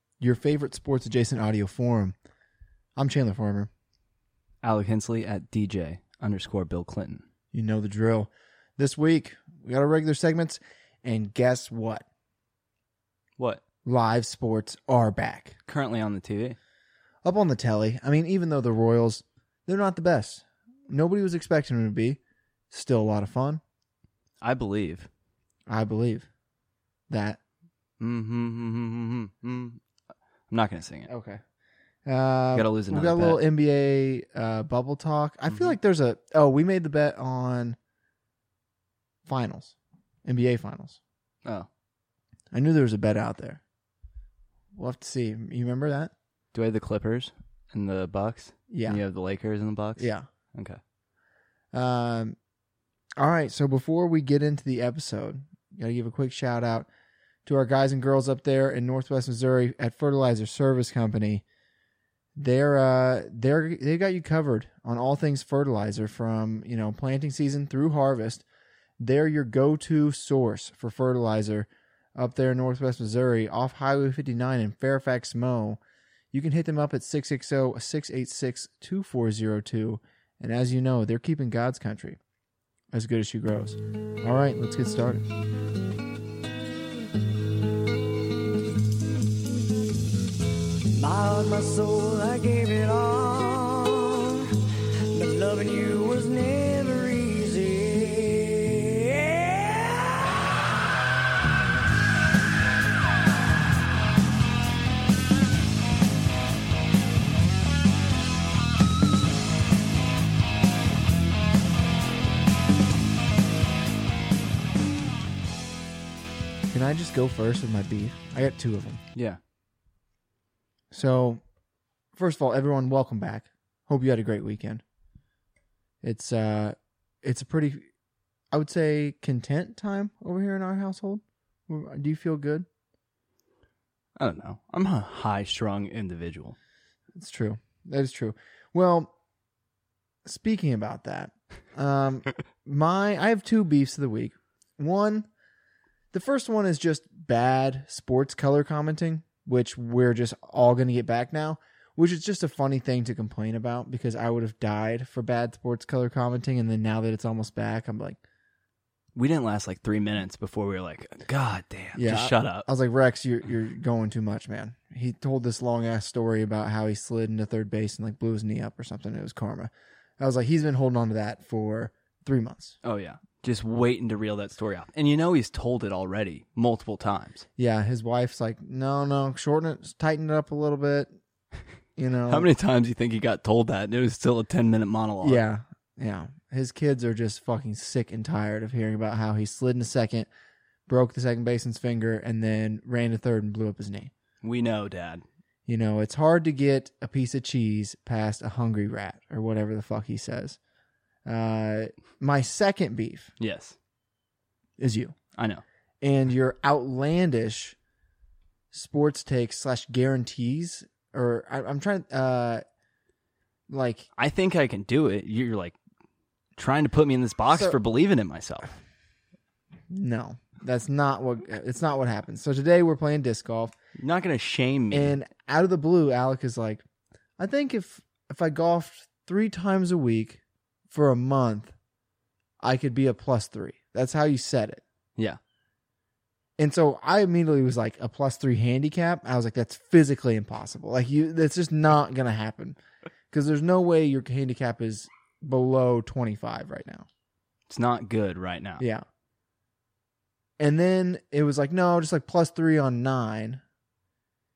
your favorite sports adjacent audio forum. I'm Chandler Farmer. Alec Hensley at DJ underscore Bill Clinton. You know the drill. This week, we got our regular segments, and guess what? What? Live sports are back. Currently on the TV. Up on the telly, I mean, even though the Royals, they're not the best. Nobody was expecting them to be. Still a lot of fun, I believe. I believe. That. Mm-hmm. I'm not going to sing it. Okay. Uh, Gotta lose We've another got a bet. little NBA uh, bubble talk. I Mhm. feel like there's a oh, we made the bet on finals, NBA finals. Oh. I knew there was a bet out there. We'll have to see. You remember that? Do I have the Clippers and the Bucks? Yeah, And you have the Lakers and the Bucks? yeah. Okay. Um, all right. So before we get into the episode, gotta give a quick shout out to our guys and girls up there in Northwest Missouri at Fertilizer Service Company. They're uh they're they got you covered on all things fertilizer from you know planting season through harvest. They're your go-to source for fertilizer up there in Northwest Missouri off Highway 59 in Fairfax Mo. You can hit them up at 660-686-2402 and as you know, they're keeping God's country as good as she grows. All right, let's get started. My heart, my soul, I gave it all. But loving you was never easy. Can I just go first with my beef? I got two of them. Yeah. So, first of all, everyone, welcome back. Hope you had a great weekend. It's uh, it's a pretty, I would say, content time over here in our household. Do you feel good? I don't know. I'm a high strung individual. It's true. That is true. Well, speaking about that, um, my I have two beefs of the week. One, the first one is just bad sports color commenting, which we're just all going to get back now, which is just a funny thing to complain about because I would have died for bad sports color commenting, and then now that it's almost back, I'm like, We didn't last like three minutes before we were like, God damn. Yeah, Just shut up. I was like, Rex, you're you're going too much, man. He told this long ass story about how he slid into third base and like blew his knee up or something. It was karma. I was like, he's been holding on to that for three months. oh, yeah. Just waiting to reel that story off. And you know he's told it already multiple times. Yeah, his wife's like, no, no, shorten it, tighten it up a little bit. You know, How many times do you think he got told that? And it was still a 10 minute monologue. Um, Yeah, yeah. His kids are just fucking sick and tired of hearing about how he slid in a second, broke the second baseman's finger, and then ran to third and blew up his knee. We know, Dad. You know, it's hard to get a piece of cheese past a hungry rat or whatever the fuck he says. Uh, my second beef Yes. is you I know. and your outlandish sports takes slash guarantees, or I, I'm trying, uh, like I think I can do it. You're like trying to put me in this box So- for believing in myself. no, that's not what it's not what happens. So today we're playing disc golf, You're not going to shame me. and out of the blue, Alec is like, I think if if I golfed three times a week for a month, I could be a plus three. That's how you said it. yeah. And so I immediately was like a plus three handicap. I was like, that's physically impossible. Like you, that's just not gonna happen because there's no way your handicap is below 25 right now. It's not good right now. Yeah. And then it was like, no, just like plus three on nine.